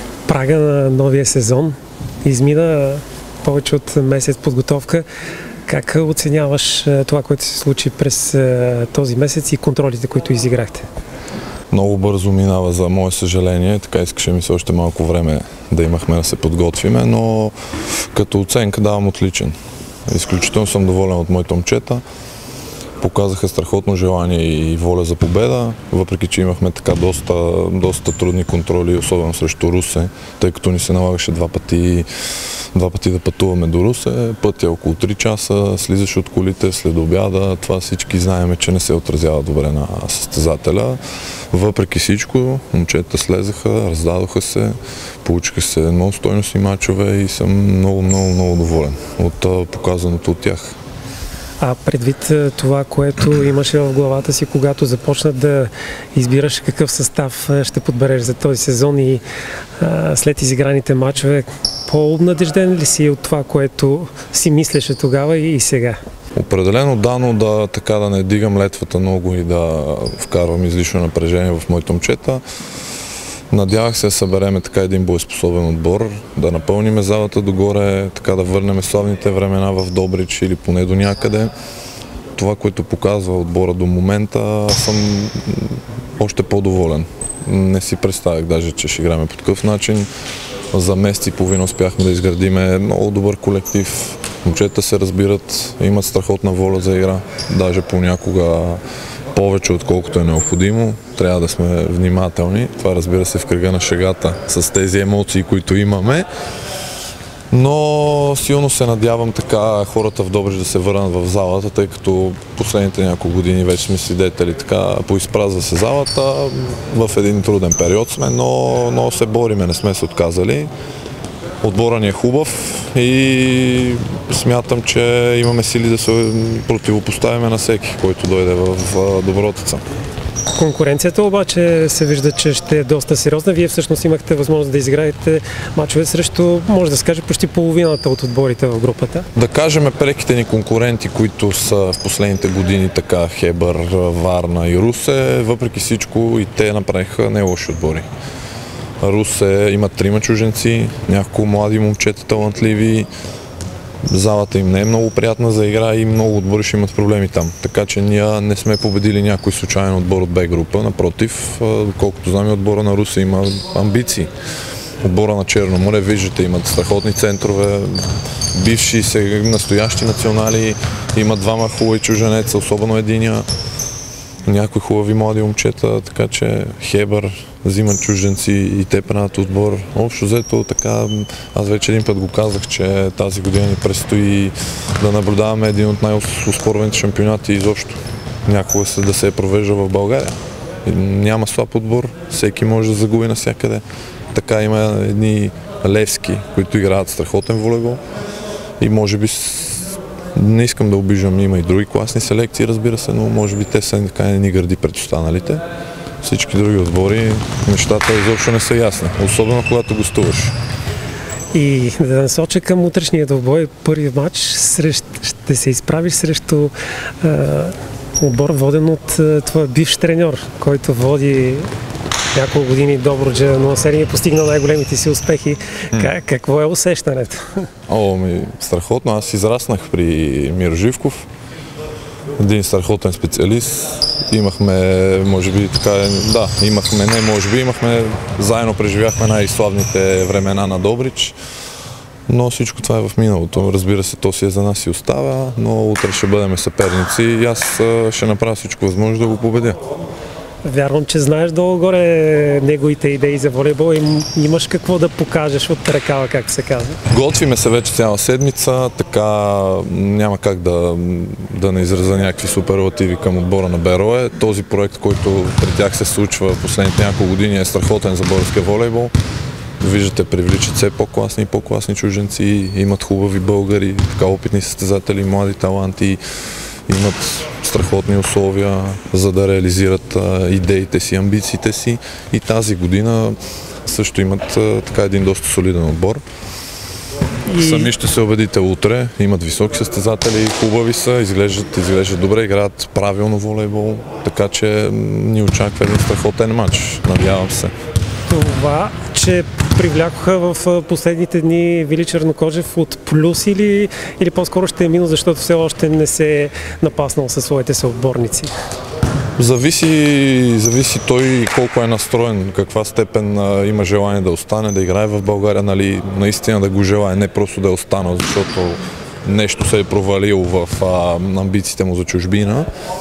прага на новия сезон. Измина повече от месец подготовка. Как оценяваш е, това, което се случи през е, този месец и контролите, които изиграхте? Много бързо минава за мое съжаление, така искаше ми се още малко време да имахме да се подготвиме, но като оценка давам отличен. Изключително съм доволен от моите момчета показаха страхотно желание и воля за победа, въпреки че имахме така доста, доста трудни контроли, особено срещу Русе, тъй като ни се налагаше два пъти, два пъти да пътуваме до Русе. Пътя е около 3 часа, слизаш от колите след обяда. Това всички знаеме, че не се отразява добре на състезателя. Въпреки всичко, момчета слезаха, раздадоха се, получиха се много стойностни мачове и съм много, много, много доволен от показаното от тях. А предвид е, това, което имаше в главата си, когато започна да избираш какъв състав е, ще подбереш за този сезон и а, след изиграните матчове, по-обнадежден ли си от това, което си мислеше тогава и сега? Определено дано да така да не дигам летвата много и да вкарвам излишно напрежение в моите момчета. Надявах се да събереме така един боеспособен отбор, да напълним залата догоре, така да върнем славните времена в Добрич или поне до някъде. Това, което показва отбора до момента, съм още по-доволен. Не си представях даже, че ще играме по такъв начин. За месец и половина успяхме да изградиме много добър колектив. Момчета се разбират, имат страхотна воля за игра. Даже понякога повече отколкото е необходимо. Трябва да сме внимателни. Това разбира се в кръга на шегата с тези емоции, които имаме. Но силно се надявам така хората в Добрич да се върнат в залата, тъй като последните няколко години вече сме свидетели така, поизпразва се залата. В един труден период сме, но, но се бориме, не сме се отказали. Отбора ни е хубав и смятам, че имаме сили да се противопоставяме на всеки, който дойде в Добротица. Конкуренцията обаче се вижда, че ще е доста сериозна. Вие всъщност имахте възможност да изиграете мачове срещу, може да се каже, почти половината от отборите в групата. Да кажем преките ни конкуренти, които са в последните години така Хебър, Варна и Русе, въпреки всичко и те направиха не лоши отбори. Русе има трима чуженци, няколко млади момчета талантливи. Залата им не е много приятна за игра и много отбори ще имат проблеми там. Така че ние не сме победили някой случайен отбор от Б група. Напротив, доколкото знам отбора на Русе има амбиции. Отбора на Черно море, виждате, имат страхотни центрове, бивши, сега настоящи национали, има двама хубави чуженеца, особено единия някои хубави млади момчета, така че Хебър взимат чужденци и те правят отбор. Общо взето така, аз вече един път го казах, че тази година ни предстои да наблюдаваме един от най-успорваните шампионати изобщо. Някога се да се е провежда в България. Няма слаб отбор, всеки може да загуби навсякъде. Така има едни левски, които играят страхотен волейбол и може би не искам да обижам, има и други класни селекции, разбира се, но може би те са така не ни гърди пред останалите. Всички други отбори, нещата изобщо не са ясни, особено когато гостуваш. И да насоча към утрешния двобой, първи матч ще се изправиш срещу е, отбор воден от е, твоя бивш треньор, който води няколко години Добруджа, но серия е постигнал най-големите си успехи. Как, какво е усещането? О, ми, страхотно. Аз израснах при Миро Живков. Един страхотен специалист. Имахме, може би така, да, имахме, не може би, имахме, заедно преживяхме най-славните времена на Добрич. Но всичко това е в миналото. Разбира се, то си е за нас и остава, но утре ще бъдем съперници и аз ще направя всичко възможно да го победя. Вярвам, че знаеш долу-горе неговите идеи за волейбол и имаш какво да покажеш от ръкава, както се казва. Готвиме се вече цяла седмица, така няма как да, да не изразя някакви суперлативи към отбора на Берое. Този проект, който при тях се случва последните няколко години е страхотен за българския волейбол. Виждате, привличат все по-класни и по-класни чуженци, имат хубави българи, така опитни състезатели, млади таланти имат страхотни условия за да реализират идеите си, амбициите си и тази година също имат така един доста солиден отбор. И... Сами ще се убедите утре. Имат високи състезатели, хубави са, изглеждат, изглеждат добре, играят правилно волейбол, така че ни очаква един страхотен матч. Надявам се. Това, че привлякоха в последните дни Вили Чернокожев от плюс или, или по-скоро ще е минус, защото все още не се е напаснал със своите съотборници? Зависи, зависи той колко е настроен, каква степен а, има желание да остане, да играе в България, нали, наистина да го желая, не просто да е останал, защото нещо се е провалил в а, амбициите му за чужбина.